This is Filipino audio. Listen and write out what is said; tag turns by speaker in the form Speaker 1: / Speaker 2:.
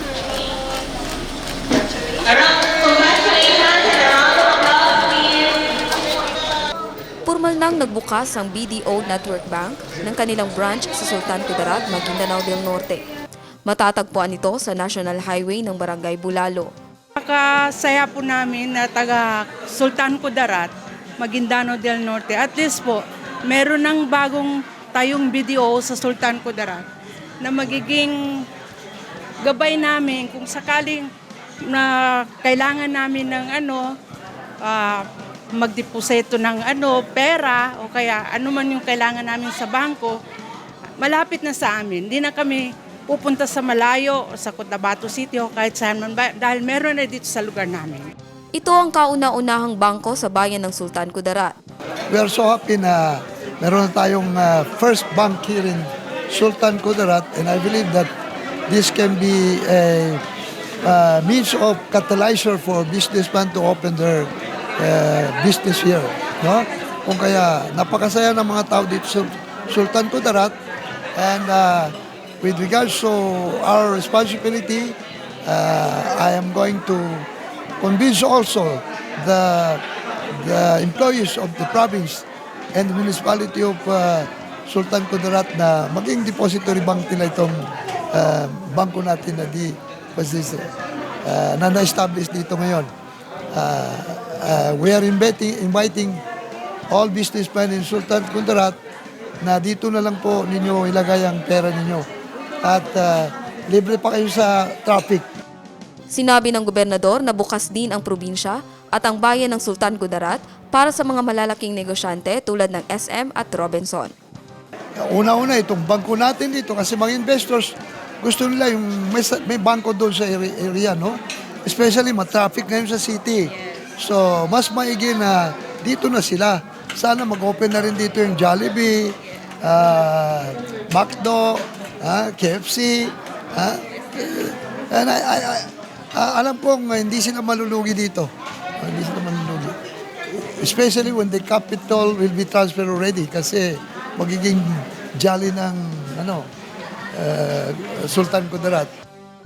Speaker 1: Formal nang nagbukas ang BDO Network Bank ng kanilang branch sa Sultan Kudarat, Maguindanao del Norte. Matatagpuan ito sa National Highway ng Barangay Bulalo.
Speaker 2: Nakasaya po namin na taga Sultan Kudarat, Maguindano del Norte. At least po, meron ng bagong tayong video sa Sultan Kudarat na magiging gabay namin kung sakaling na kailangan namin ng ano, ah, magdeposito ng ano, pera o kaya ano man yung kailangan namin sa bangko, malapit na sa amin. Hindi na kami pupunta sa malayo o sa Cotabato City o kahit saan man ba, dahil meron na dito sa lugar namin.
Speaker 1: Ito ang kauna-unahang bangko sa bayan ng Sultan Kudarat.
Speaker 3: We are so happy na meron na tayong uh, first bank here in Sultan Kudarat and I believe that this can be a uh, means of catalyzer for businessmen to open their uh, business here. No? Kung kaya napakasaya ng mga tao dito sa Sultan Kudarat and uh, with regards to our responsibility, uh, I am going to convince also the the employees of the province and the municipality of uh, Sultan Kudarat na maging depository bank nila itong uh, bangko natin na di Pasisre, uh, na na-establish dito ngayon. Uh, uh, we are inviting, inviting all businessmen in Sultan Kudarat na dito na lang po ninyo ilagay ang pera ninyo. At uh, libre pa kayo sa traffic.
Speaker 1: Sinabi ng gobernador na bukas din ang probinsya at ang bayan ng Sultan Kudarat para sa mga malalaking negosyante tulad ng SM at Robinson.
Speaker 3: Una-una itong bangko natin dito kasi mga investors gusto nila yung may, may bangko doon sa area, area, no? Especially ma-traffic ngayon sa city. So, mas maigi na dito na sila. Sana mag-open na rin dito yung Jollibee, ah, McDo, ah, KFC, ah. And I, I, I- ah, alam pong hindi sila malulugi dito. Ah, Hindi sila malulugi. Especially when the capital will be transferred already kasi magiging jolly ng ano, uh, Sultan Kudarat.